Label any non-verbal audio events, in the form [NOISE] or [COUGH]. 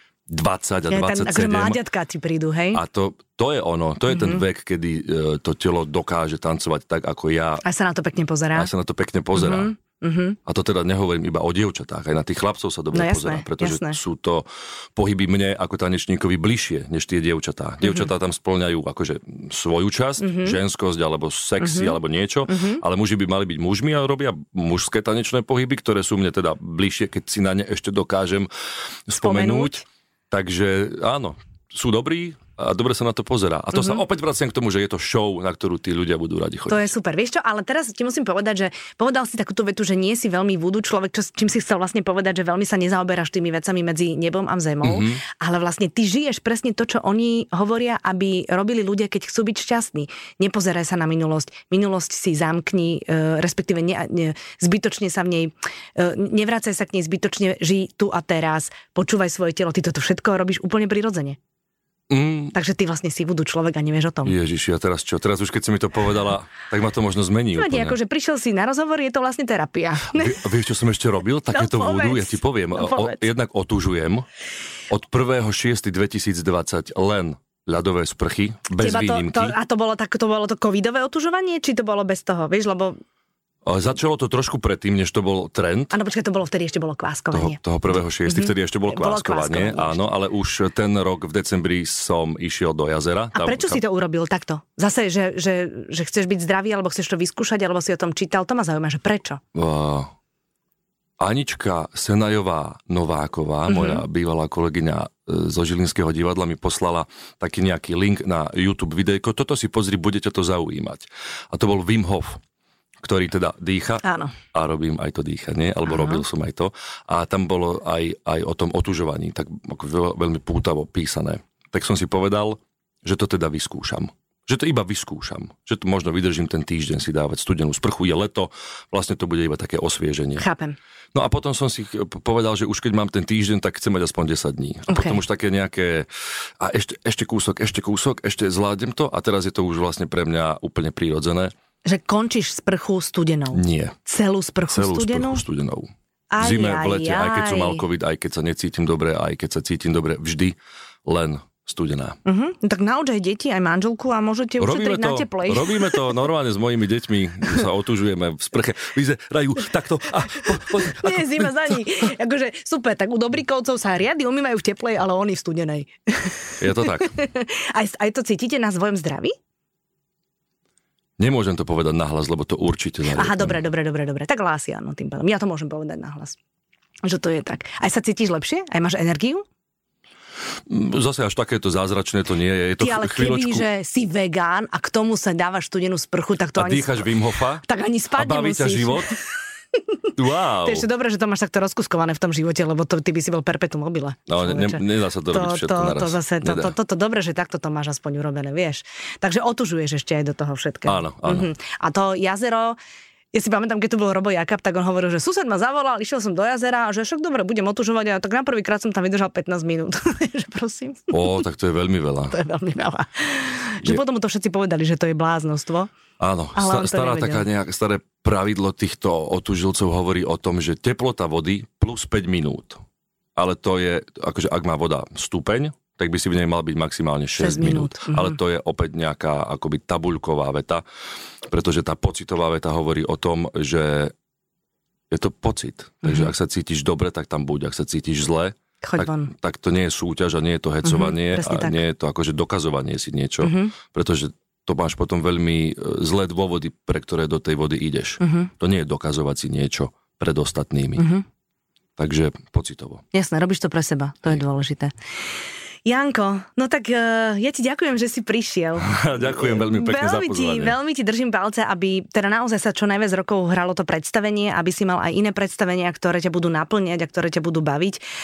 20 a Ja, 27. tam, akože mláďatka ti prídu, hej? A to, to je ono, to je ten vek, kedy e, to telo dokáže tancovať tak, ako ja. A sa na to pekne pozerá. A sa na to pekne pozerá. Mhm. A to teda nehovorím iba o dievčatách, aj na tých chlapcov sa dobre No jasné, pozerá, pretože jasné. sú to pohyby mne ako tanečníkovi bližšie než tie Mhm. dievčatá. Dievčatá tam splňajú akože svoju časť, ženskosť alebo Mhm. sexy alebo niečo, ale muži by mali byť mužmi a robia mužské tanečné pohyby, ktoré sú mne teda bližšie, keď si na ne ešte dokážem spomenúť. Takže áno, sú dobrí a dobre sa na to pozerá. A to sa opäť vraciam k tomu, že je to show, na ktorú tí ľudia budú radi chodiť. Mhm. To je super. Vieš čo, ale teraz ti musím povedať, že povedal si takúto vetu, že nie si veľmi vúdu človek, čo, čím si chcel vlastne povedať, že veľmi sa nezaoberáš tými vecami medzi nebom a zemou, mm-hmm. ale vlastne ty žiješ presne to, čo oni hovoria, aby robili ľudia, keď chcú byť šťastní. Nepozeraj sa na minulosť. Minulosť si zamkni, e, respektíve ne, ne, zbytočne sa v nej, e, nevrácaj sa k nej zbytočne, žij tu a teraz, počúvaj svoje telo, ty toto všetko robíš úplne prirodzene. Mm, Takže ty vlastne si vúdu človek a nevieš o tom. Ježiši, a teraz čo? Teraz už keď si mi to povedala, tak ma to možno zmení Vadí, úplne. akože prišiel si na rozhovor, je to vlastne terapia. Vie- A vieš, čo som ešte robil? Takéto No, povedz. vúdu, ja ti poviem. No, o, povedz. jednak otužujem. Od 1.6.2020 len ľadové sprchy, bez Teba to, výnimky. to, a to bolo, tak, to bolo to covidové otužovanie, či to bolo bez toho, vieš, lebo, A Začalo to trošku predtým, než to bol trend. áno, počkaj, to bolo vtedy, ešte bolo Toho, kváskovanie. toho prvého šiestý, vtedy ešte bolo Mhm. Bolo kváskovanie, kváskovanie, áno, ale už ten rok v decembri som išiel do A jazera. Tam- prečo si to urobil takto? Zase, že, že, že chceš byť zdravý, alebo chceš to vyskúšať, alebo si o tom čítal, to ma zaujíma, že prečo? Uh, Anička Senajová Nováková, mm-hmm. moja bývalá kolegyňa e, zo Žilinského divadla, mi poslala taký nejaký link na YouTube videjko. Toto si pozri, budete to zaujímať. A to bol Wim Hof, ktorý teda dýcha Áno. a robím aj to dýchanie, alebo robil som aj to. A tam bolo aj, aj o tom otužovaní, tak ako veľ- veľmi pútavo písané. Tak som si povedal, že to teda vyskúšam. Že to iba vyskúšam. Že to možno vydržím ten týždeň si dávať studenú sprchu, je leto, vlastne to bude iba také osvieženie. Chápem. No a potom som si ch- povedal, že už keď mám ten týždeň, tak chcem mať aspoň 10 dní. A Ok. potom už také nejaké, a ešte, ešte kúsok, ešte kúsok, ešte zvládnem to a teraz je to už vlastne pre mňa úplne prírodzené. Že končíš sprchu studenou. Nie. Celú sprchu Mm. Celú studenú? sprchu studenou. Aj, V zime, v aj, lete, aj keď som aj. mal COVID, aj keď sa necítim dobre, aj keď sa cítim dobre, vždy len studená. Uh-huh. No, tak nauč aj deti, aj manželku a môžete ušetriť na teplej. robíme to normálne s mojimi deťmi, že sa otužujeme v sprche, vyzerajú takto a po, po, [LAUGHS] ako, Nie, zima za [LAUGHS] ní. Akože, super, tak u dobríkovcov sa riady umývajú v teplej, ale oni v studenej. je to tak. Aj, aj to cítite na svojom zdraví? Nemôžem to povedať nahlas, lebo to určite zarieknem. Aha, dobre, dobre, dobre, dobre. Tak hlas, áno, tým pádom. Ja to môžem povedať nahlas. Že to je tak. Aj sa cítiš lepšie? Aj máš energiu? Mm, Zase až takéto zázračné to nie je. Je to Ty ale ch- chvíľočku. keby, že si vegán a k tomu sa dávaš studenú sprchu, tak to A ani... dýchaš Wim Hofa [LAUGHS] Tak ani a spať baví ťa nemusíš. život. [LAUGHS] Wow. To je ešte dobré, že to máš takto rozkuskované v tom živote, lebo to, ty by si bol perpetuum mobile. No, ne, človeče. nedá sa to, robiť to, všetko to, naraz. to zase, to, Nedá. to, toto dobre, že takto to máš aspoň urobené, vieš. Takže otužuješ ešte aj do toho všetkého. Áno, áno. Mhm. A to jazero, ja si pamätám, keď tu bol Robo Jakab, tak on hovoril, že sused ma zavolal, išiel som do jazera a že však dobre, budem otužovať a tak na prvýkrát som tam vydržal 15 minút. [LAUGHS] že prosím, Ó, tak to je veľmi veľa. to je veľmi veľa. Že Je- potom mu to všetci povedali, že to je bláznostvo. Áno, Ale sta- on to stará nevedel. taká nejak, staré pravidlo týchto otužilcov hovorí o tom, že teplota vody plus 5 minút. Ale to je, akože ak má voda stupeň, tak by si v nej mal byť maximálne 6, Šesť minút, minút. mhm. Ale to je opäť nejaká akoby tabuľková veta, pretože tá pocitová veta hovorí o tom, že je to pocit. Mhm. Takže ak sa cítiš dobre, tak tam buď. Ak sa cítiš zle, Choď tak, von. tak to nie je súťaž a nie je to hecovanie Mhm, presne a tak. Mhm. nie je to akože dokazovanie si niečo, pretože to máš potom veľmi e, zlé dôvody, pre ktoré do tej vody ideš. Mm. mhm, To nie je dokazovať si niečo pred ostatnými. Takže pocitovo. Jasné, robíš to pre seba, to je dôležité. Janko, no tak eh, ja ti ďakujem, že si [LAUGHS] prišiel. [LAUGHS] Ďakujem veľmi pekne za veľmi ti, pozvanie. veľmi ti držím palce, aby teda naozaj sa čo najviac rokov hralo to predstavenie, aby si mal aj iné predstavenia, ktoré ťa budú naplňať a ktoré ťa budú baviť,